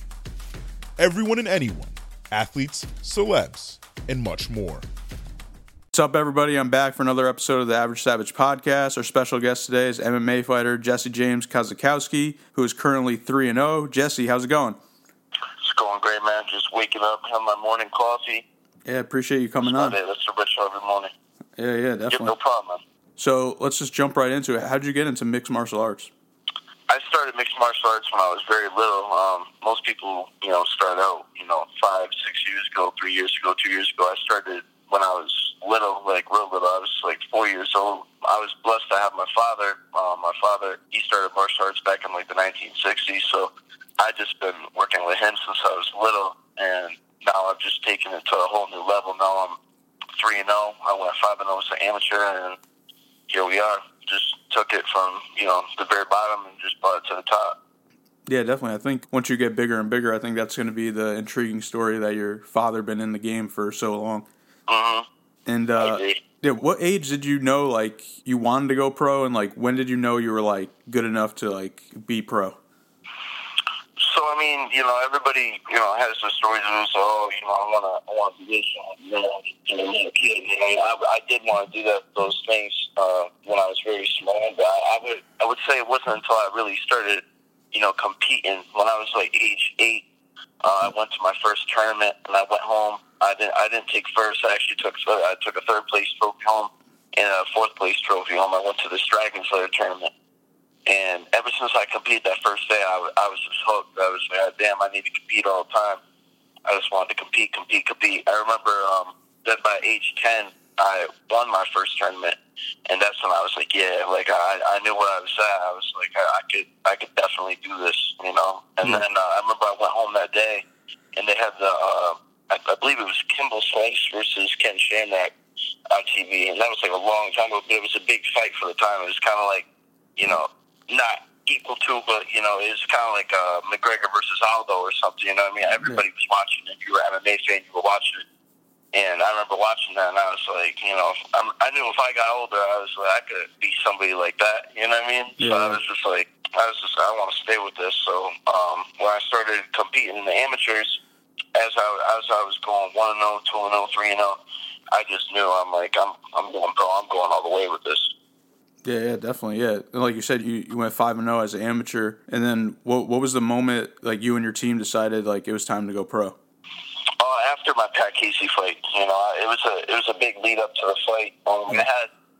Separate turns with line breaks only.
Everyone and anyone, athletes, celebs, and much more.
What's up, everybody? I'm back for another episode of the Average Savage podcast. Our special guest today is MMA fighter Jesse James Kosakowski, who is currently 3 0. Jesse, how's it going?
It's going great, man. Just waking up, having my morning coffee.
Yeah, appreciate you coming
That's
on.
it. That's the ritual every morning.
Yeah, yeah,
Yep,
definitely.
no problem, man.
So let's just jump right into it. How did you get into mixed martial arts?
I started mixed martial arts when I was very little. Um, most people, you know, start out, you know, five, six years ago, three years ago, two years ago. I started when I was little, like real little. I was like four years old. I was blessed to have my father. Uh, my father, he started martial arts back in like the 1960s. So I've just been working with him since I was little, and now I've just taken it to a whole new level. Now I'm three and zero. I went five and zero as an amateur, and here we are. Just took it from you know the very bottom and just brought it to the top.
Yeah, definitely. I think once you get bigger and bigger, I think that's going to be the intriguing story that your father been in the game for so long.
hmm
And uh, yeah, what age did you know like you wanted to go pro, and like when did you know you were like good enough to like be pro?
So I mean, you know, everybody, you know, has the stories of this. Oh, you know, I want to, I want to do this. You know, you know, you know, I, I did want to do that, those things uh, when I was very small. But I, I would, I would say it wasn't until I really started, you know, competing when I was like age eight. Uh, I went to my first tournament and I went home. I didn't, I didn't take first. I actually took, I took a third place trophy home and a fourth place trophy home. I went to this Dragon Slayer tournament. And ever since I competed that first day, I, I was just hooked. I was like, damn, I need to compete all the time. I just wanted to compete, compete, compete. I remember um, that by age 10, I won my first tournament. And that's when I was like, yeah, like I, I knew where I was at. I was like, I, I could, I could definitely do this, you know. And
Yeah.
then uh, I remember I went home that day, and they had the, uh, I, I believe it was Kimbo Slice versus Ken Shamrock on TV, and that was like a long time ago. But it was a big fight for the time. It was kind of like, you know, not equal to, but you know, it was kind of like uh, McGregor versus Aldo or something. You know what I mean? Everybody was watching it. You were an MMA fan, you were watching it. And I remember watching that, and I was like, you know, I'm, I knew if I got older, I was like, I could be somebody like that. You know what I mean? So I was just like, I was just, I want to stay with this. So um, when I started competing in the amateurs, as I as I was going one and zero, two and zero, three and zero, I just knew I'm like, I'm I'm going pro. I'm going all the way with this.
Yeah, yeah, definitely. Yeah, and like you said, you, you went five and zero as an amateur, and then what what was the moment like you and your team decided like it was time to go pro?
Uh, after my Pat Casey fight, you know, it was a it was a big lead up to the fight. Um, I had